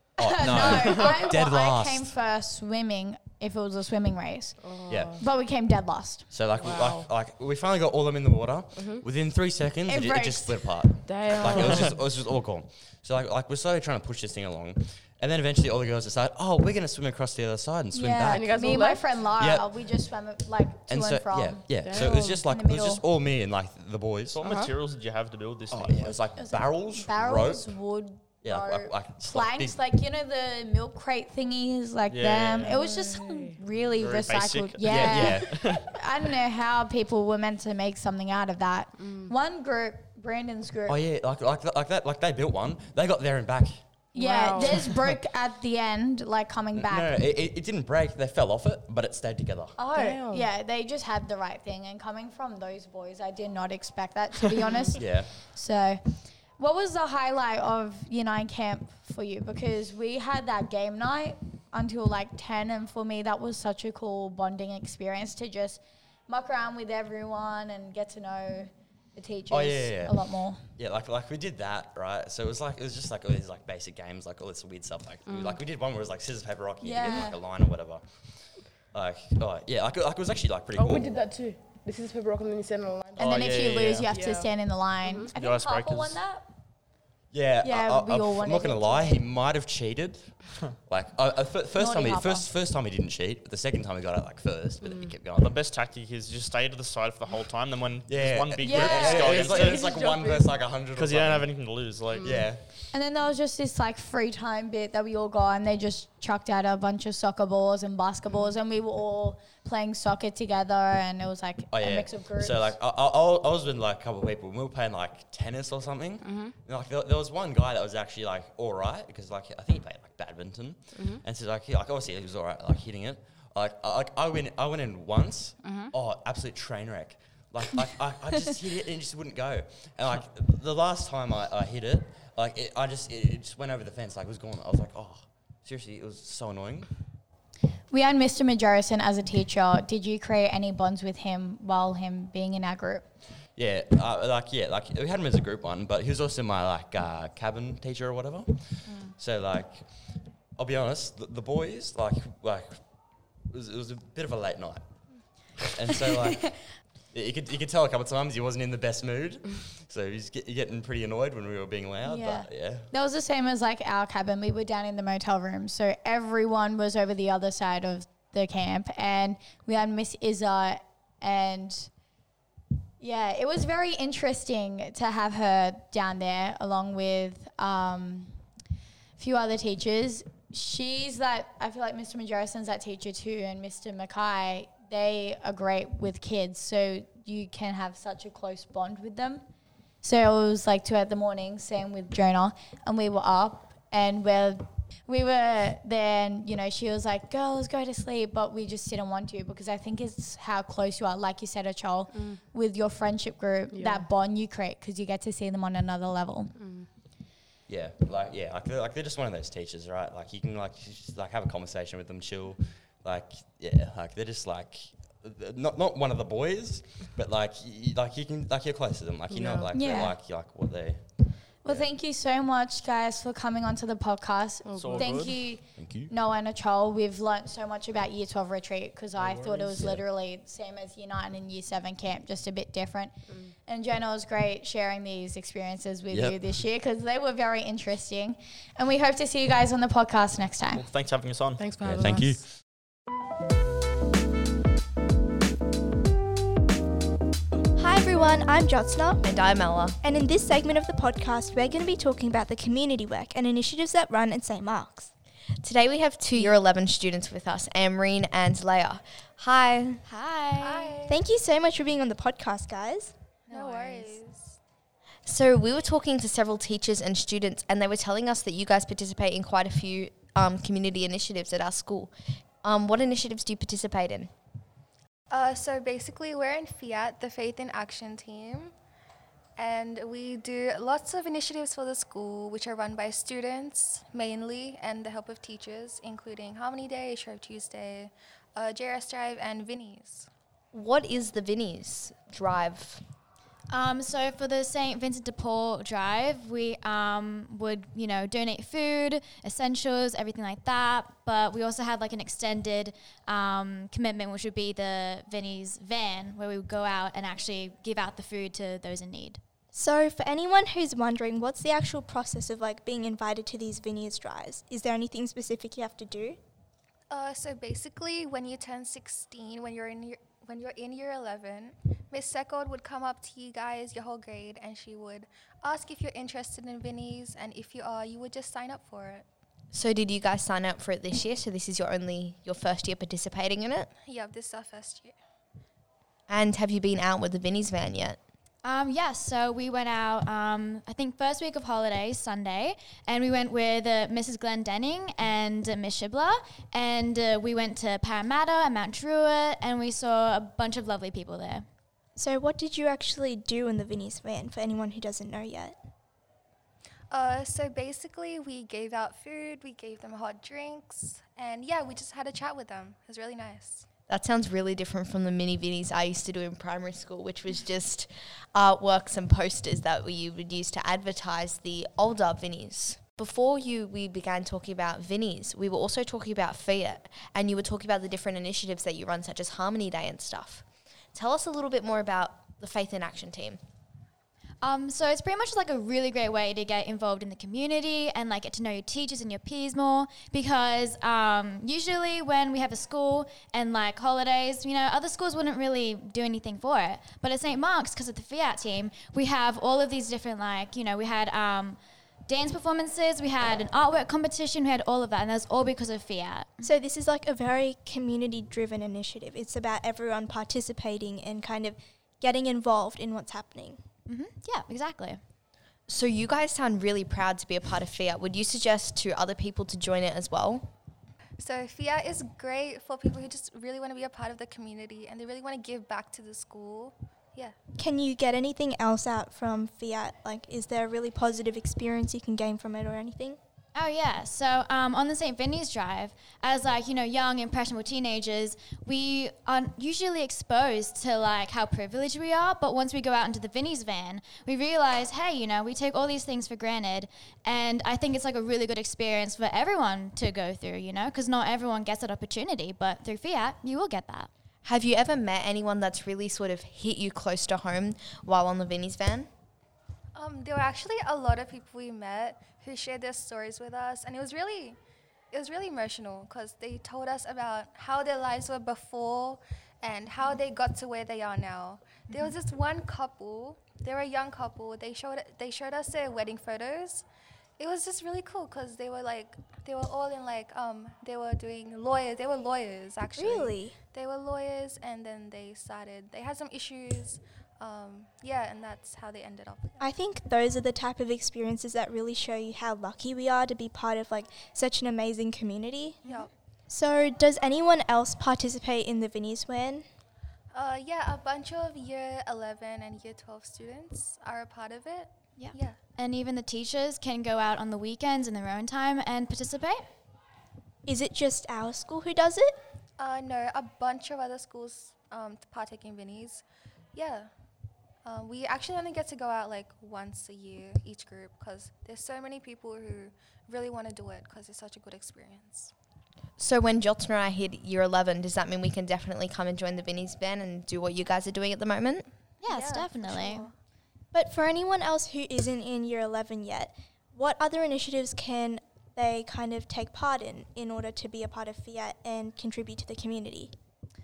Oh, no. no, I, Dead well, I last. came first swimming if it was a swimming race, Yeah. but we came dead last. So like, we, Wow. like like we finally got all of them in the water. Within three seconds, It it, ju- it breaks. just split apart. Damn. Like it was just it was just all gone. So like like we're slowly trying to push this thing along, and then eventually all the girls decide, oh, we're gonna swim across the other side and swim yeah, back. And you guys me all and my left? friend Lara, Yeah. we just swam it, like to and, and so from. yeah, yeah. So it was Damn. just In like the it was just middle. all me and like the boys. So what Uh-huh. materials did you have to build this Oh thing? yeah, it was like It was like barrels, Barrels, rope, wood, yeah, like, rope, like, it's like planks, big- like you know the milk crate thingies, like Yeah. them. It was just really Very recycled. basic. Yeah. yeah, I don't know how people were meant to make something out of that. Mm. One group, Brandon's group, Oh yeah, like like that- like that, like they built one. They got there and back. yeah, Wow. theirs broke at the end, like coming back. No, no, it, it, it didn't break. They fell off it, but it stayed together. Oh, Damn. yeah, they just had the right thing. And coming from those boys, I did not expect that, to be honest. Yeah. So, what was the highlight of Unite Camp for you? Because we had that game night until like 10, and for me, that was such a cool bonding experience to just muck around with everyone and get to know the teachers Oh, yeah, yeah, yeah. a lot more. Yeah, like like we did that, right? So it was like it was just like all these like basic games, like all this weird stuff. Like we, mm. like we did one where it was like scissors paper rock, you Yeah. get like a line or whatever. Like oh yeah, like, like it was actually like pretty Oh, cool. we did that too. This is paper rock and then you stand on a line. And Oh, then if yeah, you yeah, lose, yeah. you have to stand in the line. I The think Harper won that. Yeah, Yeah, I, we I, all I'm wanted not gonna it lie, to he might have cheated. like uh, uh, fir- first time, he, Harper. first first time he didn't cheat, but the second time he got it like first, but Mm. he kept going. The best tactic is just stay to the side for the whole time. Then when Yeah, there's one big Yeah. group, Yeah, just yeah, go it's like, it's like one versus like a hundred. Because you don't have anything to lose. Like Yeah, And then there was just this like free time bit that we all got, and they just chucked out a bunch of soccer balls and basketballs, and we were all playing soccer together, and it was like Oh a yeah. mix of groups. So like I, I, I was with like a couple of people. and We were playing like tennis or something. And, like there, there was one guy that was actually like all right because like I think he played like badminton, mm-hmm. and so like he, like obviously he was all right like hitting it. Like I, like I went I went in once. Mm-hmm. Oh, absolute train wreck. Like, like I, I just hit it and it just wouldn't go. And like the last time I, I hit it, like it, I just it, it just went over the fence. Like it was gone. I was like, oh, seriously, it was so annoying. we had Mr. Majorison as a teacher. Did you create any bonds with him while him being in our group? Yeah, uh, like yeah, like we had him as a group one, but he was also my like uh, cabin teacher or whatever. So like, I'll be honest, the, the boys like like it was, it was a bit of a late night, and so like. You could, you could tell a couple of times he wasn't in the best mood, so he's get, getting pretty annoyed when we were being loud. Yeah. But yeah, That was the same as like our cabin. We were down in the motel room, so everyone was over the other side of the camp, and we had Miss Izza, and yeah, it was very interesting to have her down there along with um, a few other teachers. She's that I feel like Mr. Majerison's that teacher too, and Mr. Mackay. They are great with kids, so you can have such a close bond with them. So it was like two at the morning, same with Jonah, and we were up and we're we were there and you know she was like girls go to sleep but we just didn't want to because i think it's how close you are like you said a achol mm. with your friendship group Yeah. that bond you create because you get to see them on another level mm. Yeah, like yeah, like they're, like they're just one of those teachers, right? Like you can like just like have a conversation with them, chill. Like yeah, like they're just like th- not not one of the boys, but like y- like you can like you're close to them, like you know like Yeah. they're like like what they. Well Yeah. thank you so much guys for coming onto the podcast oh, It's all thank good. you Thank you. Noah and Achol, we've learnt so much about Year 12 retreat because I thought it was Yeah. literally same as Year 9 and Year 7 camp, just a bit different. Mm. And Jonah was great sharing these experiences with Yep. you this year because they were very interesting. And we hope to see you guys on the podcast next time. Well, thanks for having us on. Thanks for Yeah, having thank you. Everyone, I'm Jyotsna, And I'm Ella. and in this segment of the podcast, we're going to be talking about the community work and initiatives that run at St. Mark's. Today we have two year 11 students with us, Amreen and Leia. Hi. Hi. Thank you so much for being on the podcast, guys. No worries. So we were talking to several teachers and students, and they were telling us that you guys participate in quite a few um, community initiatives at our school. Um, what initiatives do you participate in? Uh, so basically, we're in Fiat, the Faith in Action team, and we do lots of initiatives for the school, which are run by students mainly, and the help of teachers, including Harmony Day, Shrove Tuesday, uh, JRS Drive, and Vinnie's. What is the Vinnie's Drive? Um, so for the St. Vincent de Paul Drive, we um, would, you know, donate food, essentials, everything like that. But we also had like an extended um, commitment, which would be the Vinnie's van, where we would go out and actually give out the food to those in need. So, for anyone who's wondering, what's the actual process of like being invited to these Vinnie's drives? Is there anything specific you have to do? Uh, so basically, when you turn 16, when you're in year, when you're in year 11, Miss Secord would come up to you guys, your whole grade, and she would ask if you're interested in Vinnie's, and if you are, you would just sign up for it. So did you guys sign up for it this year? So this is your only your first year participating in it? Yeah, this is our first year. And have you been out with the Vinnie's van yet? Um, yes, so we went out, um, I think, first week of holidays, Sunday, and we went with uh, Mrs. Glendenning and uh, Miss Shibler, and uh, we went to Parramatta and Mount Druitt, and we saw a bunch of lovely people there. So, what did you actually do in the Vinnie's van for anyone who doesn't know yet? Uh, so basically, we gave out food, we gave them hot drinks, and yeah, we just had a chat with them. It was really nice. That sounds really different from the mini Vinnies I used to do in primary school, which was just artworks and posters that we would use to advertise the older Vinnies. Before you, we began talking about Vinnies, we were also talking about Fiat, and you were talking about the different initiatives that you run, such as Harmony Day and stuff. Tell us a little bit more about the Faith in Action team. Um, so it's pretty much like a really great way to get involved in the community and like get to know your teachers and your peers more because um, usually when we have a school and like holidays, you know, other schools wouldn't really do anything for it. But at St. Mark's, because of the Fiat team, we have all of these different like, you know, we had um, dance performances, we had an artwork competition, we had all of that, and that's all because of Fiat. So, this is like a very community driven initiative. It's about everyone participating and kind of getting involved in what's happening. Hmm Yeah, exactly. So you guys sound really proud to be a part of Fiat. Would you suggest to other people to join it as well? So Fiat is great for people who just really want to be a part of the community and they really want to give back to the school. Yeah. Can you get anything else out from Fiat? Like, is there a really positive experience you can gain from it or anything? Oh yeah. So um, on the St. Vinny's Drive, as like you know young impressionable teenagers, we are usually exposed to like how privileged we are. But once we go out into the Vinny's van, we realize, hey, you know, we take all these things for granted, and I think it's like a really good experience for everyone to go through. You know, because not everyone gets that opportunity, but through Fiat, you will get that. Have you ever met anyone that's really sort of hit you close to home while on the Vinnie's van? Um, there were actually a lot of people we met who shared their stories with us, and it was really, it was really emotional because they told us about how their lives were before and how they got to where they are now. There was this one couple. They were a young couple. They showed they showed us their wedding photos. It was just really cool because they were like they were all in like um they were doing lawyers. They were lawyers actually. Really? They were lawyers, and then they started. They had some issues. Um, yeah, and that's how they ended up. I think those are the type of experiences that really show you how lucky we are to be part of like such an amazing community. Yeah. So, does anyone else participate in the Vinnie's Van? Uh, yeah, a bunch of year 11 and year 12 students are a part of it. Yeah. Yeah. And even the teachers can go out on the weekends in their own time and participate. Is it just our school who does it? Uh, no, a bunch of other schools um, partake in Vinnies. Yeah. Um, we actually only get to go out like once a year, each group, because there's so many people who really want to do it because it's such a good experience. So when Jyotsna and I hit year 11, does that mean we can definitely come and join the Vinnie's Van and do what you guys are doing at the moment? Yes, Yeah, definitely. sure. But for anyone else who isn't in year 11 yet, what other initiatives can they kind of take part in in order to be a part of Fiat and contribute to the community?